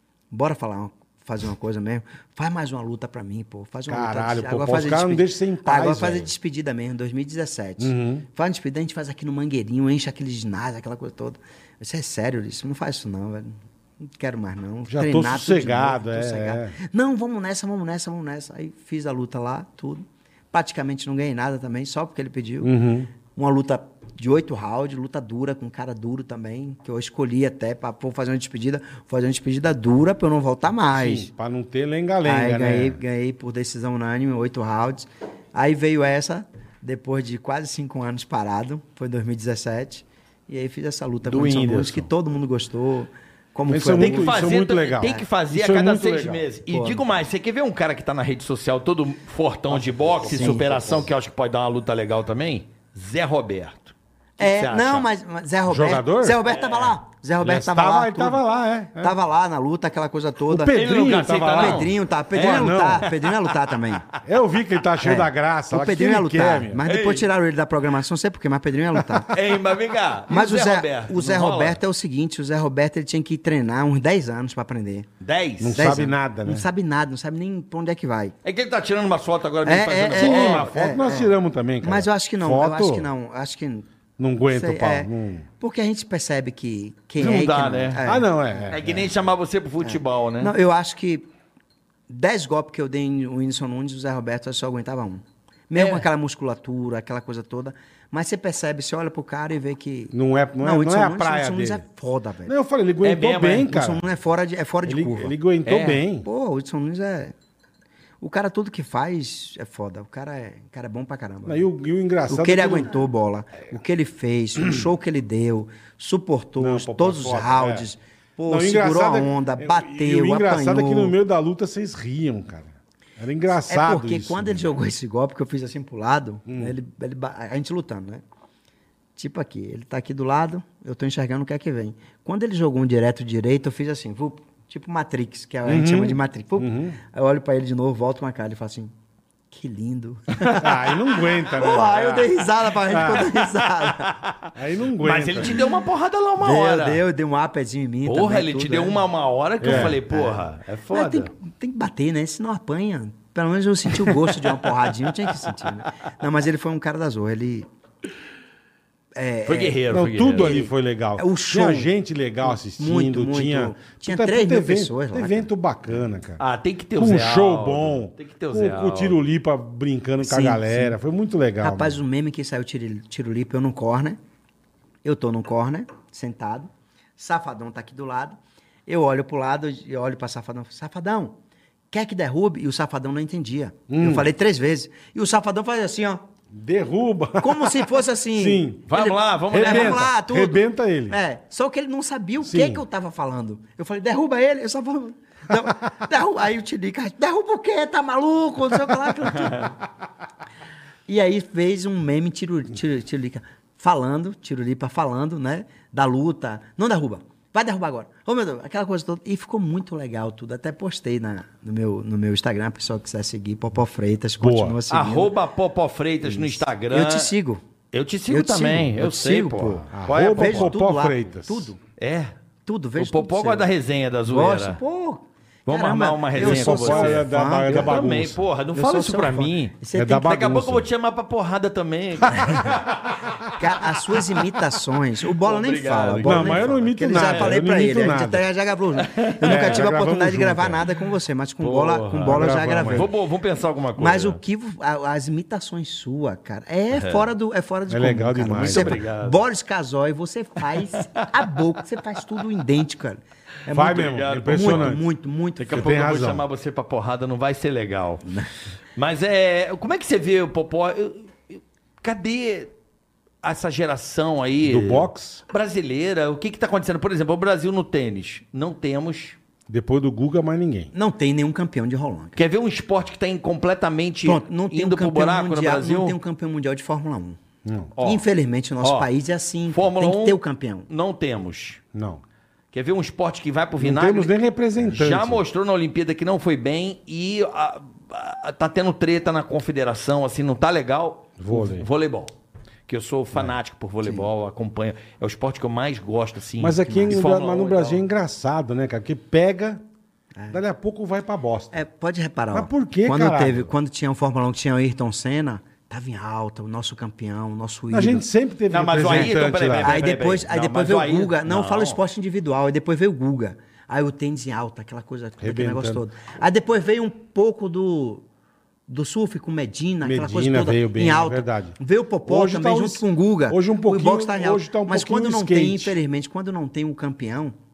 bora falar, uma- fazer uma coisa mesmo. Faz mais uma luta pra mim, pô. Faz uma Caralho, luta. Popó, os caras não despe- deixam você em paz, Agora faz a velho. Uhum. despedida mesmo, 2017. Faz a despedida, a gente faz aqui no Mangueirinho, enche aquele ginásio, aquela coisa toda. Isso é sério isso, não faz isso não, velho. Não quero mais não. Já tô Treinar tudo de sossegado, novo, é, é. Não, vamos nessa, vamos nessa, vamos nessa. Aí fiz a luta lá, tudo. Praticamente não ganhei nada também, só porque ele pediu. Uhum. Uma luta de oito rounds, luta dura, com um cara duro também, que eu escolhi até pra pô, fazer uma despedida, fazer uma despedida dura pra eu não voltar mais. Sim, pra não ter lenga-lenga, Aí ganhei, né? ganhei por decisão unânime, oito rounds. Aí veio essa, depois de quase cinco anos parado, foi 2017. E aí fiz essa luta Do com o Edson Whindersson. Nunes, que todo mundo gostou. Como Mas isso foi é a Tem muito- que luta. fazer, muito também- legal. Tem que fazer Isso a é cada muito seis legal. meses. E Pô. digo mais, você quer ver um cara que tá na rede social todo fortão de boxe, superação, que eu acho que pode dar uma luta legal também? Zé Roberto. O que que você É, acha? não, mas, mas Zé Roberto. Jogador? É. Zé Roberto tava lá. Zé Roberto Ele tava, tava- lá. ele tudo. tava lá, é, é. Tava lá na luta, aquela coisa toda. O Pedrinho Ele não tava aceita, lá. não. Pedrinho tá. Pedrinho É, ia não. lutar. Pedrinho ia lutar também. Eu vi que ele tá cheio É. da graça. lá, O que Pedrinho ele ia lutar. quer, meu. mas depois tiraram ele da programação, não sei porquê, mas Pedrinho ia lutar. Ei, mas vem cá. É, e Mas o Zé, o não Zé rola? Roberto é o seguinte, o Zé Roberto ele tinha que treinar uns 10 anos pra aprender. Dez? Não Dez sabe anos. nada, né? Não sabe nada, não sabe nem pra onde é que vai. É que ele tá tirando uma foto agora, É, mesmo é, fazendo assim, é, Sim, foto. é, mas foto é, nós é. tiramos também, cara. Mas eu acho que não, Foto, eu acho que não, acho que... Não aguento sei, o pau. é. não- Porque a gente percebe que quem Não é e dá, quem né? É. Ah, não, é. É é. que nem chamar você pro futebol, né? Não, eu acho que 10 golpes que eu dei no Whindersson Nunes, o Zé Roberto só aguentava um. Mesmo com aquela musculatura, aquela coisa toda. Mas você percebe, você olha pro cara e vê que... Não é- não é- o não Whindersson é a Nunes- praia O Whindersson Nunes dele. é foda, velho. Não, eu falei, ele aguentou mesmo, é. bem, O Whindersson cara. Nunes é fora de, é fora de Ele, curva. ele aguentou É. bem. Pô, o Wilson Nunes é. O cara, tudo que faz é foda. O cara é, o cara é bom pra caramba. Não, E o, e o engraçado. O que ele é que não- aguentou, bola. O que ele fez, o show que ele deu, suportou Não, os- pô, pô, todos os foda, rounds. é. Pô, Não, o segurou a engraçado é- onda, e- bateu, E o engraçado apanhou. é que no meio da luta vocês riam, cara. Era É engraçado. porque isso, quando né? ele jogou esse golpe que eu fiz assim pro lado, Hum. ele, ele ba- a gente lutando, né? Tipo aqui, ele tá aqui do lado, eu tô enxergando o que é que vem. Quando ele jogou um direto direito, eu fiz assim, vup, tipo Matrix, que a gente Uhum. chama de Matrix. vup. Aí eu olho pra ele de novo, volto com a cara e falo assim, que lindo. Ah, Aí não Tá aguenta, né? Pô, aí eu Ah, dei risada pra gente, ficou dando risada. Aí não aguenta. Mas ele te deu uma porrada lá uma hora. Deu, deu, deu um apezinho em mim Porra, também, ele te tudo, deu né? uma, uma hora que eu falei, porra, é, Mas foda. tem, que- tem que bater, né? Se não apanha, pelo menos eu senti o gosto de uma porradinha, eu tinha que sentir, né? Não, mas ele foi um cara da zorra, ele... foi guerreiro, Não, foi guerreiro. tudo ali foi legal. É, o show. Tinha gente legal assistindo. Muito, muito. tinha Tinha puta, 3 mil evento- pessoas lá, Evento bacana, cara. Ah, tem que ter o com um Zé show Aldo. bom. Tem que ter o com- Zé Com o Aldo. Tirulipa brincando com a Sim, galera. Foi muito legal. né? Rapaz, mano. o meme que saiu tiro, tirulipa, eu no corner. Eu tô no corner, sentado. Safadão tá aqui do lado. Eu olho pro lado e olho pra Safadão. falo, Safadão, quer que derrube? E o Safadão não entendia. Eu falei três vezes. E o Safadão faz assim, ó. Derruba. Como se fosse assim. Sim. Vamos lá, vamos é, lá. Vamos lá, tudo. Rebenta ele. É, só que ele não sabia o Sim. que que eu tava falando. Eu falei, derruba ele, eu só vou... Não, derruba. Aí o Tilica, derruba o quê? Tá maluco? Não sei o que lá. aquilo tudo. E aí fez um meme tiru, tiru, Tiririca falando, Tiruripa falando, né? Da luta. Não derruba. Vai derrubar agora. Ô, meu Deus, aquela coisa toda. E ficou muito legal tudo. Até postei na, no, meu, no meu Instagram, o pessoal quiser seguir, Popó Freitas, Boa. continua seguindo. Arroba Popó Freitas no Instagram. Eu te sigo. Eu te sigo Eu te também, sigo, eu, eu te sei, sigo, pô. pô. Qual é, Arroba Popó? Vejo tudo lá. Freitas. Tudo, É. tudo. Vejo o Popó tudo seu. né? gosta da resenha, da zoeira. Gosto, pô. Vamos Caramba, armar uma eu resenha sou com você. seu Olha, da- fã, da- eu da também. bagunça. Também, porra, não Eu fala sou isso seu pra fã. mim. Você É tem da que- Daqui a bagunça. pouco eu vou te chamar pra porrada também. Cara, as suas imitações. O Bola nem Obrigado. fala. o Bola Não, nem mas eu não fala, imito porque ele nada, Já falei eu não pra imito ele. A nada. gente até já gravou. junto. Eu já nunca tive a gravamos oportunidade de junto, gravar é. nada com você, mas com bola, com bola já gravamos, gravei. é. vamos, vamos pensar alguma coisa. Mas o que a- as imitações sua, cara, é, fora do é fora de É comum, legal cara. demais. Você, Muito obrigado. Boris Casoy, você faz a boca, você faz tudo idêntico, cara. É Vai muito- mesmo, obrigado. impressionante. Muito, muito, Daqui a Você muito. pouco tem eu vou razão. chamar você pra porrada, não vai ser legal. Né? Mas é. Como é que você vê o Popó? Eu- eu- cadê essa geração aí? Do boxe? Brasileira. O que que tá acontecendo? Por exemplo, o Brasil no tênis. Não temos. Depois do Guga, mais ninguém. Não tem nenhum campeão de Roland. cara. Quer ver um esporte que tá em- completamente Pronto, não tem um indo pro campeão buraco no mundial, Brasil? não tem um campeão mundial de Fórmula 1. Ó, Infelizmente, o nosso ó, país é assim. cara. Fórmula tem que 1 ter o campeão. Não temos. Não. Quer ver um esporte que vai pro Não vinagre? temos nem representante. Já mostrou na Olimpíada que não foi bem e ah, ah, tá tendo treta na confederação, assim, não tá legal. Vôlei. É. Voleibol. Que eu sou fanático por voleibol, acompanho. É o esporte que eu mais gosto, assim. Mas aqui de no, Bra- Fórmula mas no 1 e Brasil é tal. engraçado, né, cara? Porque pega, dali a pouco vai pra bosta. É, pode reparar. Mas ó. por que, quando caralho? teve, Quando tinha o Fórmula 1 que tinha o Ayrton Senna, tava em alta, o nosso campeão, o nosso ídolo. a gente sempre teve Não, mas o Ayrton, representante peraí, lá. peraí, Aí depois, peraí. aí Não, mas depois o veio o Ayrton- Guga. Não, eu falo não. esporte individual. Aí depois veio o Guga. Aí o tênis em alta, aquela coisa, aquele Arrebentando. negócio todo. Aí depois veio um pouco do, do surf com Medina, aquela coisa Medina toda veio bem, em é alta. verdade. Veio o Popó Hoje também tá um- junto com o Guga. hoje um pouquinho- o boxe tá em alta. hoje tá um Mas quando pouquinho não skate. É. tem, infelizmente, quando não tem um campeão,